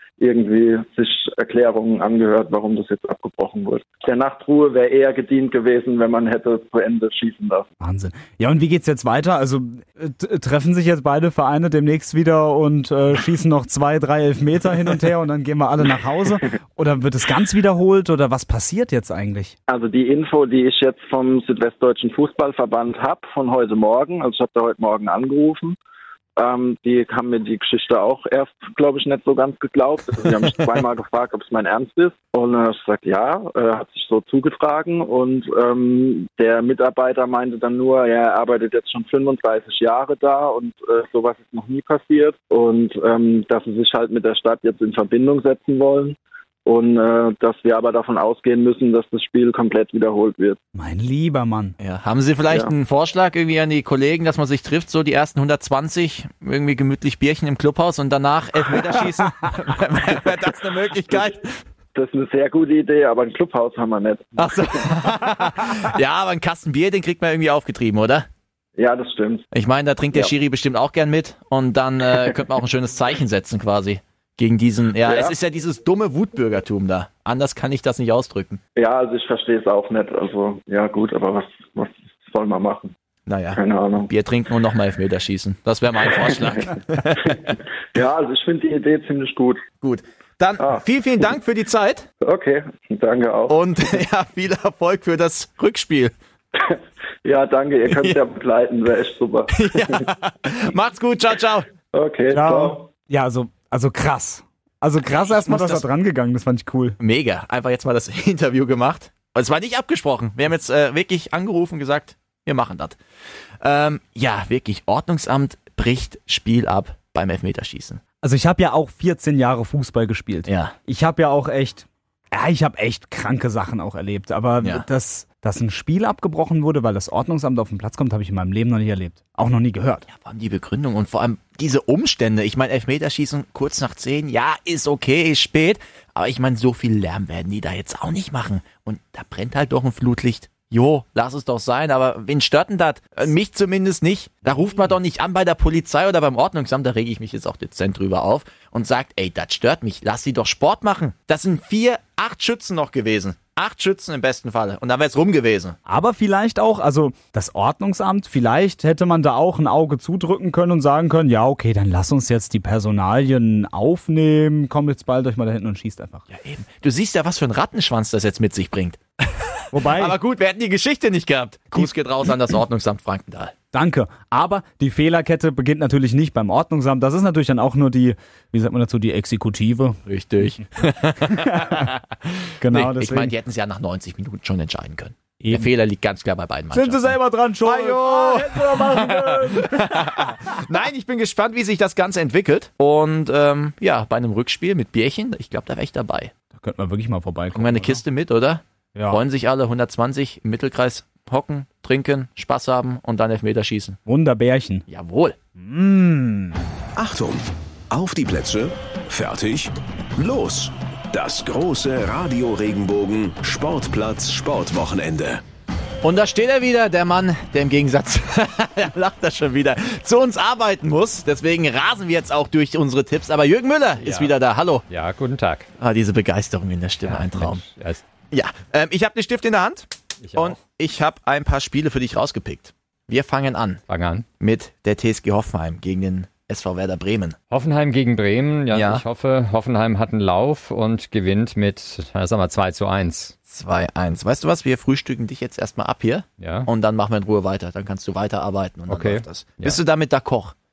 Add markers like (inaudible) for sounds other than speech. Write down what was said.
irgendwie sich Erklärungen angehört, warum das jetzt abgebrochen wurde. Der Nachtruhe wäre eher gedient gewesen, wenn man hätte zu Ende schießen lassen. Wahnsinn. Ja, und wie geht's jetzt weiter? Also äh, t- treffen sich jetzt beide Vereine demnächst wieder und (laughs) äh, schießen noch zwei, drei Elfmeter hin und her und dann gehen wir alle nach Hause? Oder wird es ganz wiederholt oder was passiert jetzt eigentlich? Also die Info, die ich jetzt vom Südwestdeutschen Fußballverband habe, von heute Morgen, also ich habe da heute Morgen angerufen, ähm, die haben mir die Geschichte auch erst, glaube ich, nicht so ganz geglaubt. Also die haben mich zweimal gefragt, ob es mein Ernst ist. Und äh, ich sagte, ja, äh, hat sich so zugetragen. Und ähm, der Mitarbeiter meinte dann nur, ja, er arbeitet jetzt schon 35 Jahre da und äh, sowas ist noch nie passiert. Und ähm, dass sie sich halt mit der Stadt jetzt in Verbindung setzen wollen. Und äh, dass wir aber davon ausgehen müssen, dass das Spiel komplett wiederholt wird. Mein lieber Mann. Ja. Haben Sie vielleicht Ja. einen Vorschlag irgendwie an die Kollegen, dass man sich trifft, so die ersten 120, irgendwie gemütlich Bierchen im Clubhaus und danach (laughs) Elfmeterschießen? Wäre das eine Möglichkeit? Das ist eine sehr gute Idee, aber ein Clubhaus haben wir nicht. (laughs) Ach so. ja, aber einen Kasten Bier, den kriegt man irgendwie aufgetrieben, oder? Ja, das stimmt. Ich meine, da trinkt der Ja. Schiri bestimmt auch gern mit und dann äh, (laughs) könnte man auch ein schönes Zeichen setzen quasi. Gegen diesen, ja, Ja. es ist ja dieses dumme Wutbürgertum da. Anders kann ich das nicht ausdrücken. Ja, also ich verstehe es auch nicht. Also ja gut, aber was, was soll man machen? Naja, Keine Ahnung. Bier trinken und nochmal Elfmeterschießen. Das wäre (laughs) mein Vorschlag. Ja, also ich finde die Idee ziemlich gut. Gut. Dann Ah. vielen, vielen Dank für die Zeit Okay, danke auch. und (laughs) ja, viel Erfolg für das Rückspiel. Ja, danke, ihr könnt ja begleiten, wäre echt super. Macht's gut, ciao, ciao. Okay, ciao. Ja, also, also krass. Also krass erstmal, muss dass er das- dran gegangen ist, fand ich cool. (laughs) Mega. Einfach jetzt mal das Interview gemacht. Und es war nicht abgesprochen. Wir haben jetzt äh, wirklich angerufen und gesagt, wir machen das. Ähm, ja, wirklich, Ordnungsamt bricht Spiel ab beim Elfmeterschießen. Also ich habe ja auch 14 Jahre Fußball gespielt. Ja. Ich habe ja auch echt, ja, ich habe echt kranke Sachen auch erlebt. Aber Ja. dass, dass ein Spiel abgebrochen wurde, weil das Ordnungsamt auf den Platz kommt, habe ich in meinem Leben noch nicht erlebt. Auch noch nie gehört. Vor allem die Begründung und vor allem diese Umstände. Ich meine, Elfmeterschießen kurz nach 10, ja, ist okay, ist spät. Aber ich meine, so viel Lärm werden die da jetzt auch nicht machen. Und da brennt halt doch ein Flutlicht. Jo, lass es doch sein, aber wen stört denn das? Äh, Mich zumindest nicht. Da ruft man doch nicht an bei der Polizei oder beim Ordnungsamt, da rege ich mich jetzt auch dezent drüber auf und sagt, ey, das stört mich, lass sie doch Sport machen. Das sind vier, acht Schützen noch gewesen. Acht Schützen im besten Falle. Und dann wär's rum gewesen. Aber vielleicht auch, also das Ordnungsamt, vielleicht hätte man da auch ein Auge zudrücken können und sagen können, ja, okay, dann lass uns jetzt die Personalien aufnehmen, komm jetzt bald euch mal da hinten und schießt einfach. Ja, eben. Du siehst ja, was für ein Rattenschwanz das jetzt mit sich bringt. Wobei, Aber gut, wir hätten die Geschichte nicht gehabt. Gruß geht raus an das Ordnungsamt Frankenthal. danke, aber die Fehlerkette beginnt natürlich nicht beim Ordnungsamt, das ist natürlich dann auch nur die, wie sagt man dazu, die Exekutive. Richtig. Genau, ich deswegen. meine, die hätten es ja nach 90 Minuten schon entscheiden können. Der Fehler liegt ganz klar bei beiden sind sie Mannschaften. selber dran schuld. Ah, hätten wir doch machen können. (laughs) Nein, ich bin gespannt, wie sich das Ganze entwickelt. Und ähm, ja, bei einem Rückspiel mit Bierchen, ich glaube, da wäre ich dabei. da könnten wir wirklich mal Bringen vorbeikommen. wir eine Kiste mit, oder? Ja. Freuen sich alle, 120 im Mittelkreis hocken, trinken, Spaß haben und dann Elfmeter schießen. Wunderbärchen. Jawohl. Achtung! Auf die Plätze, fertig, los! Das große Radio Regenbogen Sportplatz Sportwochenende. Und da steht er wieder, der Mann, der im Gegensatz, (laughs) er lacht er schon wieder, zu uns arbeiten muss. Deswegen rasen wir jetzt auch durch unsere Tipps. Aber Jürgen Müller ist wieder da. Hallo. Ja, guten Tag. Ah, diese Begeisterung in der Stimme, ein Traum. Mensch, ja, ist- Ja, ähm, ich habe den Stift in der Hand Ich und auch. ich habe ein paar Spiele für dich rausgepickt. Wir fangen an Fang an. mit der TSG Hoffenheim gegen den SV Werder Bremen. Hoffenheim gegen Bremen. Ja, Ja. ich hoffe, Hoffenheim hat einen Lauf und gewinnt mit, na, sagen wir, 2 zu 1. 2-1. Weißt du was, wir frühstücken dich jetzt erstmal ab hier Ja, und dann machen wir in Ruhe weiter. Dann kannst du weiterarbeiten und dann Okay. läuft das. Bist du damit d'accord?